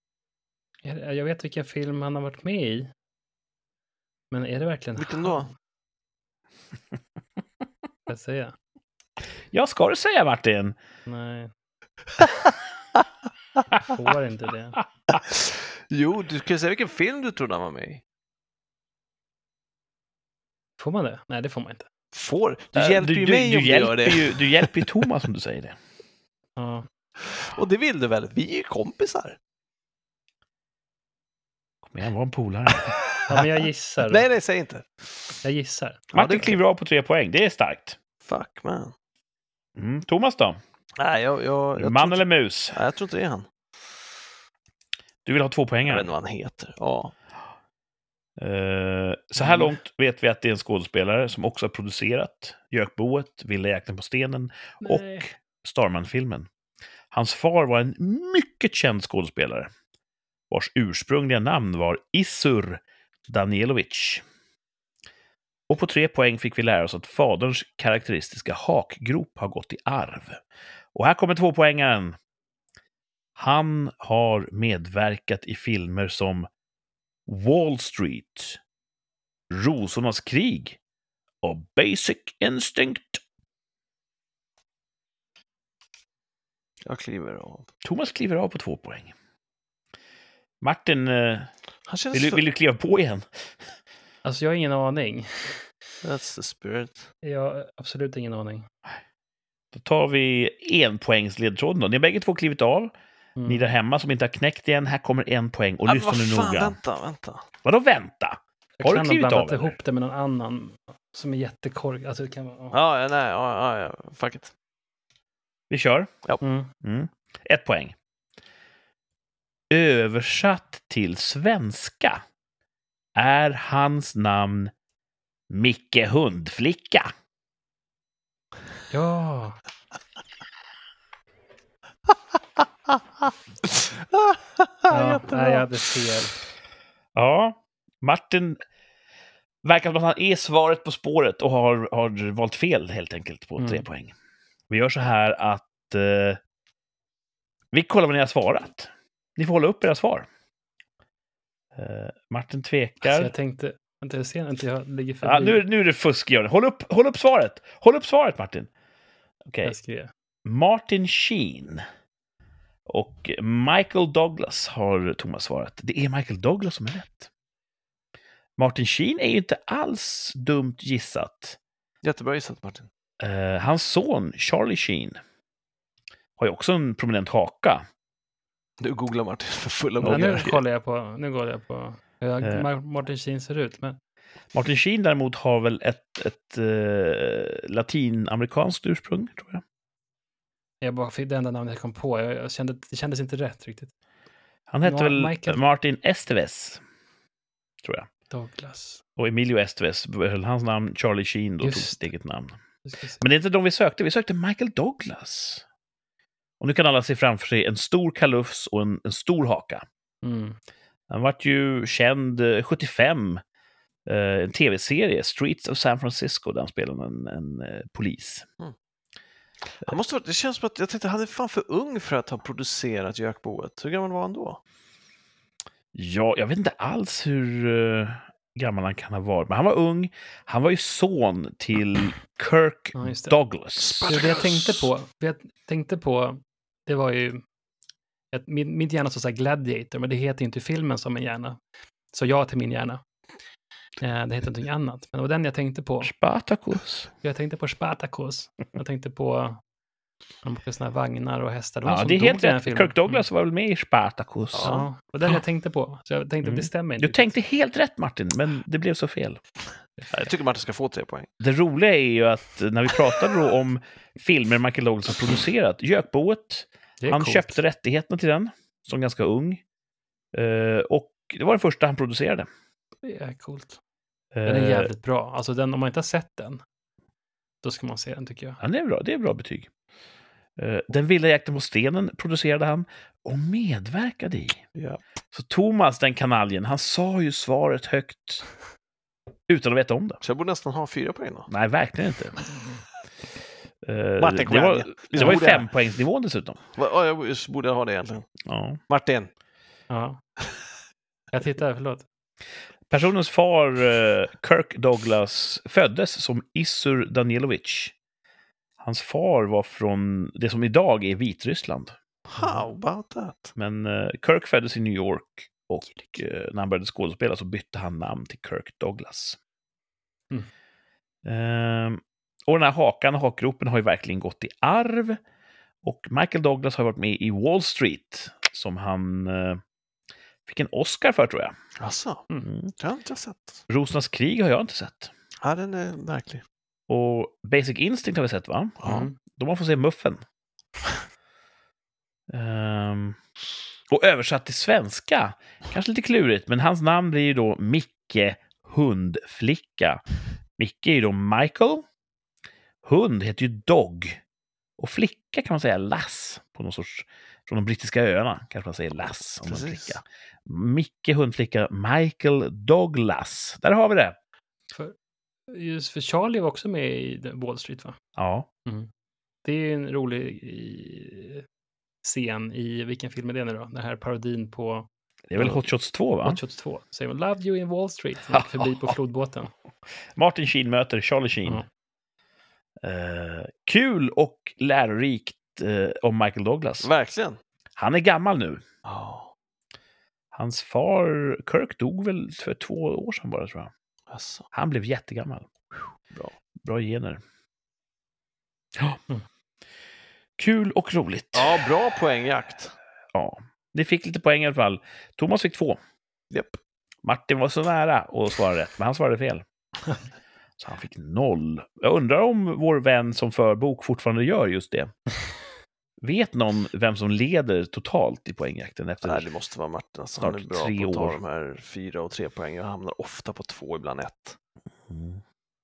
Jag, jag vet vilken film han har varit med i. Men är det verkligen Vilken då? Ska jag säga? Ja, ska du säga Martin? Nej. Jag får inte det. Jo, du kan ju säga vilken film du trodde han var med i. Får man det? Nej, det får man inte. Får? Du Eh, hjälper ju mig du, om du hjälper gör det. Ju, du hjälper ju Thomas om du säger det. Ja. Och det vill du väl? Vi är ju kompisar. Kom igen, var en polare. ja, men jag gissar. Nej, nej, säg inte. Jag gissar. Ja, Martin det är kliver av på tre poäng, det är starkt. Fuck man. Mm, Thomas då? Nej, jag, jag, jag, Man tror, eller mus? nej, jag tror inte det är han. Du vill ha två Jag vet poängare. inte vad han heter. Ja. Eh, så här Mm. långt vet vi att det är en skådespelare som också har producerat Jökboet, Vilda jäkeln på stenen, Och- Nej. Starman-filmen. Hans far var en mycket känd skådespelare vars ursprungliga namn var Isur Danielovic. Och på tre poäng fick vi lära oss att faderns karaktäristiska hakgrop har gått i arv. Och här kommer två poängaren. Han har medverkat i filmer som Wall Street, Rosornas krig och Basic Instinct. Jag kliver av. Thomas kliver av på två poäng. Martin, eh, Han känns... vill du, för- vill du kliva på igen? Alltså, jag har ingen aning. That's the spirit. Jag har absolut ingen aning. Då tar vi enpoängsledtråden då. Ni har bägge två klivit av. Mm. Ni där hemma som inte har knäckt igen, här kommer en poäng. Och Ah, lyssna vad nu fan, noga. Vänta, vänta. Vadå vänta? Jag Har du kan ha klivit blandat av, eller? ihop det med någon annan som är jättekorkad. Alltså, det kan vara... ja. Ja, ja, nej, ja, ja, ja, fuck it. Vi kör. Mm. Mm. Ett poäng. Översatt till svenska är hans namn Micke Hundflicka. ja. Ja, Jättebra. nej, jag hade fel. Alltså, Ja, Martin verkar som att han är svaret på spåret och har, har valt fel helt enkelt på Mm. tre poäng. Vi gör så här att eh, vi kollar vad ni har svarat. Ni får hålla upp era svar. Eh, Martin Så tvekar. Alltså, jag tänkte, vänta jag ser inte, jag ligger förbi. ja, nu, nu är det fusk, Göran. Håll upp, håll upp svaret! Håll upp svaret, Martin! Okej. jag skrev. Martin Sheen och Michael Douglas har Thomas svarat. Det är Michael Douglas som är rätt. Martin Sheen är ju inte alls dumt gissat. Jättebra gissat Martin. Eh, hans son Charlie Sheen har ju också en prominent haka. Du googlar Martin för fulla Ja, Ja, bågar. nu kollar jag på, nu kollar jag på hur Eh. Mar- Martin Sheen ser ut. Men Martin Sheen däremot har väl ett, ett eh, latinamerikanskt ursprung, tror jag. jag bara fick det enda namnet jag kom på. Jag, jag kände, det kändes inte rätt riktigt. Han hette Ma- väl Michael- Martin Esteves, tror jag. Douglas. Och Emilio Esteves behöll hans namn, Charlie Sheen då tog Just sitt eget namn. Nu ska vi se. Men det är inte de vi sökte, vi sökte Michael Douglas. Och nu kan alla se framför sig en stor kalufs och en, en stor haka. Mm. Han vart ju känd eh, 75, eh, en tv-serie, Streets of San Francisco, där han spelade en, en eh, polis. Han måste vara, det känns som att jag tänkte han är fan för ung för att ha producerat Jökboet. Hur gammal var han då? Ja, jag vet inte alls hur eh, gammal han kan ha varit. Men han var ung. Han var ju son till Kirk Ja, just det. Douglas. Det, det jag tänkte på, det jag tänkte på, det var ju att min, min hjärna står så här Gladiator, men det heter ju inte i filmen som en hjärna. Så jag till min hjärna. Eh, Det heter någonting annat, men det var den jag tänkte på. Spartacus. Jag tänkte på Spartacus. Jag tänkte på de åkte såna här vagnar och hästar. De Ja, som det är dog i helt den här rätt. filmen. Kirk Douglas var väl med i Spartacus. Mm. Ja, det var den jag tänkte på. Så jag tänkte, Mm. det stämmer inte. Du tänkte helt rätt Martin, men det blev så fel. Jag tycker Martin ska få tre poäng. Det roliga är ju att när vi pratade då om filmer Michael Douglas har producerat, Gökboet, Det är han coolt. köpte rättigheterna till den som ganska ung. Eh, och det var den första han producerade. Det är coolt. Eh, Den är jävligt bra. Alltså den, om man inte har sett den, då ska man se den tycker jag. ja, det, är bra, det är bra betyg. Eh, den vilda jakten på stenen producerade han och medverkade i. Ja. Så Thomas, den kanaljen, han sa ju svaret högt utan att veta om det. Så jag borde nästan ha fyra poäng då. Nej, verkligen inte. Eh, Martin, kom det, igen. var, det var ju Liksom borde jag- fempoängsnivån dessutom. Va- Ja, jag borde- borde ha det egentligen. Ja. Martin. Ja. Jag tittar, förlåt. Personens far, eh, Kirk Douglas, föddes som Isur Danilovic. Hans far var från det som idag är Vitryssland. How about that? Men eh, Kirk föddes i New York och eh, när han började skådespela så bytte han namn till Kirk Douglas. Mm. Ehm, och den här hakan och hakgropen har ju verkligen gått i arv. Och Michael Douglas har varit med i Wall Street som han eh, fick en Oscar för tror jag. Jaså, Mm. det har inte jag sett. Rosornas krig har jag inte sett. Ja, den är märklig. Och Basic Instinct har vi sett va? Ja. Mm. Då man får se Muffen. Ehm, och översatt till svenska, kanske lite klurigt, men hans namn blir ju då Micke Hundflicka. Micke är ju då Michael. Hund heter ju Dog. Och flicka kan man säga Lass, på någon sorts, från de brittiska öarna kanske man säger Lass om man Precis. flicka. Micke Hundflicka, Michael Douglas. Där har vi det! Just för Charlie var också med i The Wall Street, va? Ja, Det är ju en rolig i- scen i, vilken film är det nu då? Den här parodin på det är väl Hot Shots 2 va? Hot Shots 2. Säger man Love You in Wall Street, när man åker förbi på flodbåten. Martin Sheen möter Charlie Sheen. Ja. Eh, kul och lärorikt eh, om Michael Douglas. Verkligen. Han är gammal nu. Ja, Hans far Kirk dog väl för två år sedan bara tror jag. jaså. Han blev jättegammal. Bra. Bra gener. Ja. Mm. Kul och roligt. Ja, bra poängjakt. Ja. Ni fick lite poäng i alla fall. Thomas fick två. Japp. Martin var så nära att svara rätt, men han svarade fel. Så han fick noll. Jag undrar om vår vän som för bok fortfarande gör just det. Vet någon vem som leder totalt i poängjakten Nej, efter det måste vara Martin. Alltså, Snart han är bra tre på att år. ta de här fyra och tre poäng. Jag hamnar ofta på två, ibland ett. Mm.